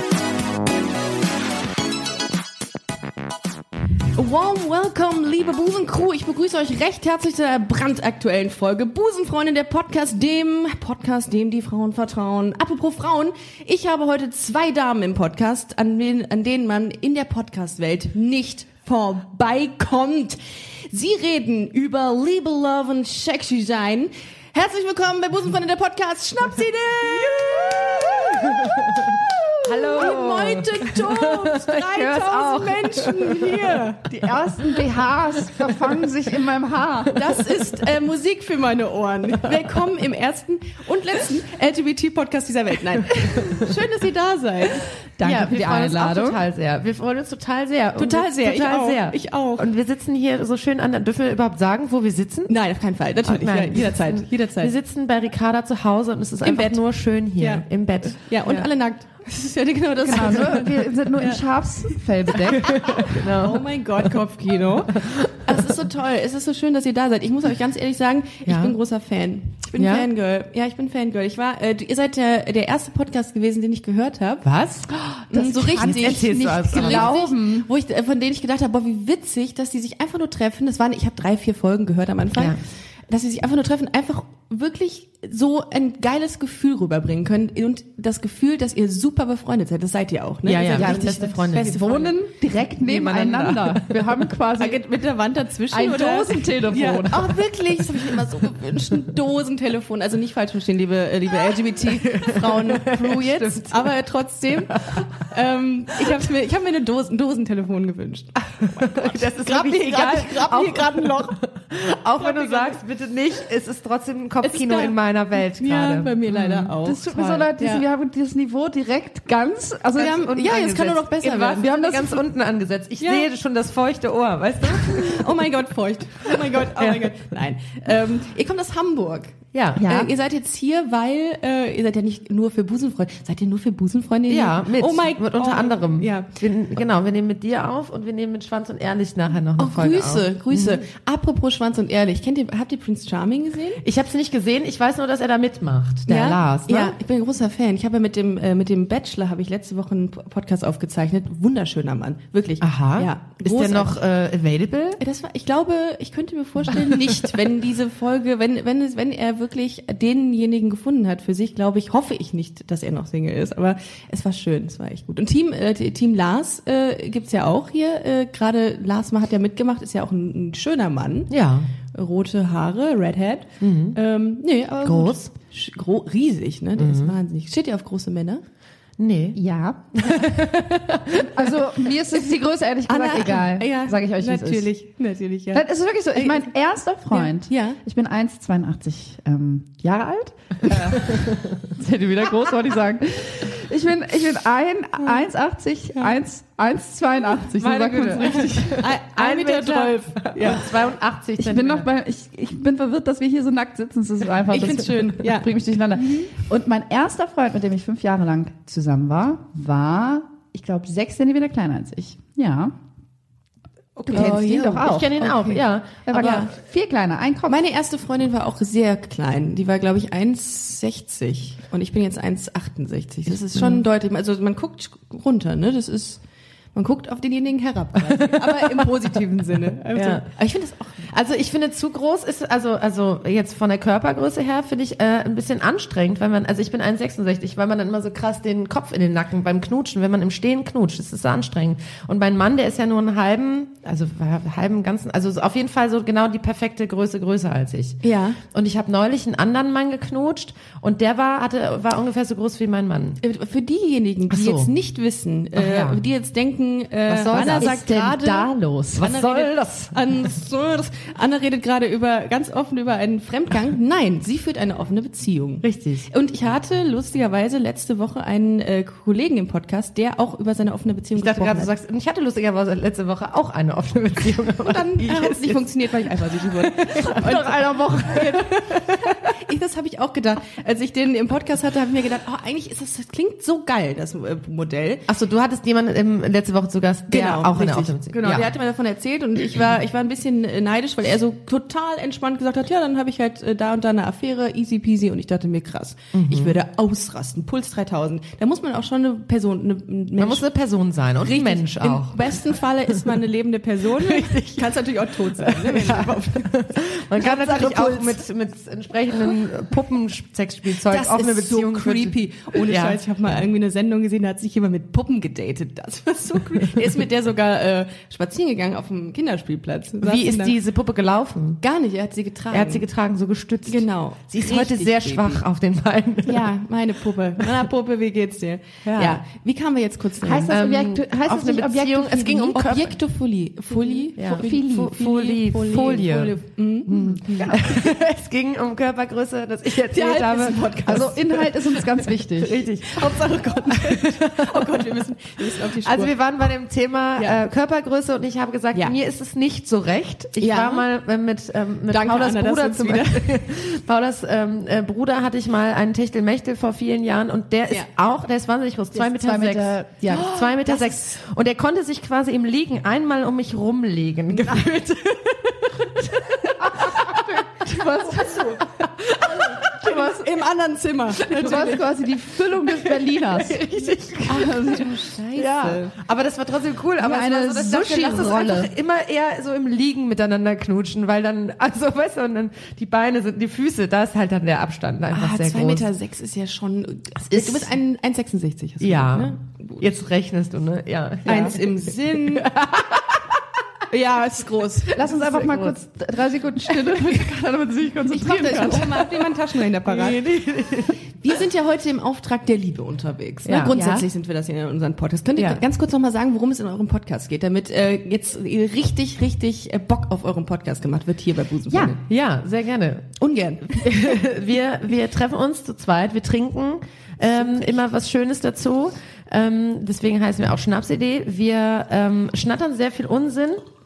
Warm welcome, liebe Busencrew. Ich begrüße euch recht herzlich zur brandaktuellen Folge Busenfreundin, der Podcast, dem Podcast, dem die Frauen vertrauen. Apropos Frauen, ich habe heute zwei Damen im Podcast, an, wen, an denen man in der Podcast-Welt nicht vorbeikommt. Sie reden über Liebe, Love und Sexy sein. Herzlich willkommen bei Busenfreundin, der Podcast. Schnappt sie Hallo. Die Meute tobt. hör's auch. 3000 Menschen hier. Die ersten BHs verfangen sich in meinem Haar. Das ist äh, Musik für meine Ohren. Willkommen im ersten und letzten LGBT-Podcast dieser Welt. Nein. Schön, dass ihr da seid. Danke Ja, für wir die freuen uns auch Einladung. total sehr. Wir freuen uns total sehr. Total sehr, ich Total auch. sehr. Ich auch. Und wir sitzen hier so schön an. der- Dürfen wir überhaupt sagen, wo wir sitzen? Nein, auf keinen Fall. Natürlich, Nein. ja, jederzeit. Wir Jederzeit. sitzen bei Ricarda zu Hause und es ist einfach Bett. nur schön hier Ja. im Bett. Ja, und alle nackt. Das ist ja genau das. Genau, nur, wir sind nur in Schafsfell bedeckt. Oh mein Gott, Kopfkino. Es ist so toll. Es ist so schön, dass ihr da seid. Ich muss euch ganz ehrlich sagen, ich Ja. bin großer Fan. Ich bin Ja? Fangirl. Ja, ich bin Fangirl. Ich war, äh, ihr seid der, der erste Podcast gewesen, den ich gehört habe. Was? Das so richtig jetzt erzählst du nicht alles. glauben, wo ich äh, von denen ich gedacht habe, boah, wie witzig, dass die sich einfach nur treffen. Das waren, ich habe drei, vier Folgen gehört am Anfang, Ja. dass sie sich einfach nur treffen, einfach wirklich so ein geiles Gefühl rüberbringen können und das Gefühl, dass ihr super befreundet seid. Das seid ihr auch, ne? Ja, ihr ja, seid wir sind richtig beste Freunde. beste Wir Freunde. Wohnen direkt nebeneinander. Wir haben quasi Mit der Wand dazwischen ein oder? Dosentelefon. Ja. Oh, wirklich? Das habe ich mir immer so gewünscht. Ein Dosentelefon. Also nicht falsch verstehen, liebe, äh, liebe LGBT-Frauen-Crew jetzt. Aber trotzdem, ähm, ich habe mir, ich hab mir eine Dosen, ein Dosentelefon gewünscht. Oh Das ist Grab wirklich mir grad- ich grab mir gerade ein Loch. Auch wenn du sagst, bitte nicht, es ist trotzdem ein Kopfkino da. in meiner Welt Ja, gerade. bei mir leider auch. Mhm. Das tut mir Toll. so leid, diesen, Ja. wir haben dieses Niveau direkt ganz, also wir haben, ja, jetzt kann nur noch besser werden. Wir Wir haben haben das das- ganz unten angesetzt. Ich Ja. sehe schon das feuchte Ohr, weißt du? Oh mein Gott, feucht. Oh mein Gott, oh mein Gott. Nein. Ähm, ihr kommt aus Hamburg. Ja. Ja. Äh, ihr seid jetzt hier, weil äh, ihr seid ja nicht nur für Busenfreunde. Seid ihr nur für Busenfreunde? hier? Ja, mit. Oh mein mit oh unter mein- anderem. Ja. Wir, genau, wir nehmen mit dir auf und wir nehmen mit Schwanz und Ehrlich nachher noch eine Oh, Folge Mhm. auf. Grüße, Grüße. Apropos Schwanz und ehrlich, kennt ihr, habt ihr Prince Charming gesehen? Ich habe es nicht gesehen, ich weiß nur, dass er da mitmacht, der Lars. Ne? Ja, ich bin ein großer Fan. Ich habe mit dem äh, mit dem Bachelor habe ich letzte Woche einen P- Podcast aufgezeichnet. Wunderschöner Mann, wirklich. Aha. Ja. Ist der großartig. noch äh, available? Das war, ich glaube, ich könnte mir vorstellen, nicht, wenn diese Folge, wenn wenn es, wenn er wirklich denjenigen gefunden hat für sich, glaube ich, hoffe ich nicht, dass er noch Single ist. Aber es war schön, es war echt gut. Und Team äh, Team Lars äh, gibt's ja auch hier. Äh, Gerade Lars hat ja mitgemacht, ist ja auch ein, ein schöner Mann. Ja. rote Haare, Redhead. Ähm, nee, aber Groß. gut. Sch- Gro riesig, ne? Der ist wahnsinnig. Steht ihr auf große Männer? Nee. Ja. also mir ist es die Größe ehrlich gesagt egal. ja, Sag ich euch, wie es ist. Natürlich, natürlich, ja. Das ist wirklich so. Ich mein erster Freund. Ja. Ja. Ich bin 1,82 ähm, Jahre alt. Äh, hätte wieder groß, wollte ich sagen. Ich bin, ich bin ein, 1,80, 1, 1,82. So Meine sagt man's Güte. richtig. Ein, ein Meter zwölf. Ja. 82 Ich bin noch bei, ich, ich bin verwirrt, dass wir hier so nackt sitzen. Das ist einfach, Ich das find's schön, ja. bringt mich durcheinander. Und mein erster Freund, mit dem ich fünf Jahre lang zusammen war, war, ich glaube, sechs Zentimeter kleiner als ich. Ja. Okay. Du kennst Oh, ihn ja. doch auch. Ich kenne ihn auch, ja. Er Aber- war klar, viel kleiner, ein Kopf. Meine erste Freundin war auch sehr klein. Die war, glaube ich, 1,60 und ich bin jetzt 1,68. Das ist schon deutlich. Also man guckt runter, ne? Das ist, man guckt auf denjenigen herab, quasi. aber im positiven Sinne. Also, Ja. Aber ich finde das auch Also ich finde zu groß ist also also jetzt von der Körpergröße her finde ich äh, ein bisschen anstrengend, weil man also ich bin 1,66, weil man dann immer so krass den Kopf in den Nacken beim Knutschen, wenn man im Stehen knutscht, das ist so anstrengend. Und mein Mann, der ist ja nur einen halben, also halben ganzen, also so auf jeden Fall so genau die perfekte Größe größer als ich. Ja. Und ich habe neulich einen anderen Mann geknutscht und der war hatte war ungefähr so groß wie mein Mann. Äh, Für diejenigen, die Ach so. jetzt nicht wissen, äh, ja. die jetzt denken, denken, äh, Was soll Anna das? sagt gerade, los? Anna Was soll redet- das? An, so, das- Anna redet gerade über ganz offen über einen Fremdgang. Nein, sie führt eine offene Beziehung. Richtig. Und ich hatte lustigerweise letzte Woche einen äh, Kollegen im Podcast, der auch über seine offene Beziehung Ich dachte gesprochen gerade, du hat. sagst, ich hatte lustigerweise letzte Woche auch eine offene Beziehung. Und Dann hat es nicht funktioniert, weil ich eifersüchtig wurde. nach einer Woche. Ich, das habe ich auch gedacht. Als ich den im Podcast hatte, habe ich mir gedacht, oh, eigentlich ist das, das klingt so geil, das äh, Modell. Achso, du hattest jemanden im, letzte Woche zu Gast, der auch eine offene Beziehung Genau, der Ja. hatte mir davon erzählt und ich war, ich war ein bisschen äh, neidisch, weil er so total entspannt gesagt hat, ja, dann habe ich halt äh, da und da eine Affäre, easy peasy und ich dachte mir, krass, Mhm. ich würde ausrasten, Puls 3000. Da muss man auch schon eine Person, eine, ein Mensch Man muss eine Person sein und ein Mensch auch. Im besten Falle ist man eine lebende Person. Richtig. Kannst natürlich auch tot sein. Ne? Man kann natürlich auch Puls. mit, mit entsprechenden Puppensexspielzeug Das offene ist Beziehung so creepy. Ohne Ja. Scheiß, ich habe mal irgendwie eine Sendung gesehen, da hat sich jemand mit Puppen gedatet. Das war so creepy. Der ist mit der sogar äh, spazieren gegangen auf dem Kinderspielplatz. Wie Saßen ist da- diese Puppe gelaufen? Gar nicht, er hat sie getragen. Er hat sie getragen, so gestützt. Genau. Sie ist Richtig heute sehr creepy. schwach auf den Beinen. Ja, meine Puppe. Meiner Puppe, wie geht's dir? Ja. Wie kamen wir jetzt kurz dahin? Heißt das Objekt, heißt auf das eine nicht Objekt? Beziehung- es ging um Körper. Objektofolie. Folie? Ja. Folie. Fo- Folie. Folie. Folie. Mhm. Es ging um Körpergröße, das ich Der erzählt Hype habe. ist ein Podcast. Also Inhalt ist uns ganz wichtig. Richtig. Hauptsache Content. Oh Gott, wir müssen, wir müssen auf die Spur. Also wir waren bei dem Thema Ja. äh, Körpergröße und ich habe gesagt, Ja. mir ist es nicht so recht. Ich Ja. war mal äh, mit, ähm, mit Danke, Paulas Anna, dass du Bruder uns zum wieder- Paulas ähm, äh, Bruder hatte ich mal einen Techtelmechtel vor vielen Jahren und der ist Ja. auch, der ist wahnsinnig groß, zwei ist Meter zwei sechs. Meter- ja. ja. Zwei Meter sechs. Und er konnte sich quasi im Liegen einmal um mich rumlegen. Genau. gefühlt. Du warst, du warst im anderen Zimmer. du warst quasi die Füllung des Berliners. Ja, aber das war trotzdem cool. Aber eine es war so, dass ich dachte, lass es Sushi-Rolle. einfach immer eher so im Liegen miteinander knutschen, weil dann, also weißt du, und dann die Beine sind, die Füße, da ist halt dann der Abstand einfach Ah, sehr 2,6 groß. Meter sechs ist ja schon. du bist ein 1,66. hast du ja, gesagt, ne? jetzt rechnest du, ne? Ja. Eins im Sinn. ja, ist groß. Lass uns einfach mal kurz drei Sekunden Stille, damit sie sich Ich dachte, konzentrieren ich kann. gucke mal, habt ihr mal einen Taschenrechner parat? Wir sind ja heute im Auftrag der Liebe unterwegs. Ne? Ja. Grundsätzlich Ja. sind wir das hier in unserem Podcast. Könnt ihr Ja. ganz kurz nochmal sagen, worum es in eurem Podcast geht, damit äh, jetzt ihr richtig, richtig äh, Bock auf euren Podcast gemacht wird hier bei Busenfreunde? Ja, ja, sehr gerne. Ungern. wir, wir treffen uns zu zweit, wir trinken ähm, immer was Schönes dazu. Ähm, deswegen heißen wir auch Schnapsidee. Wir ähm, schnattern sehr viel Unsinn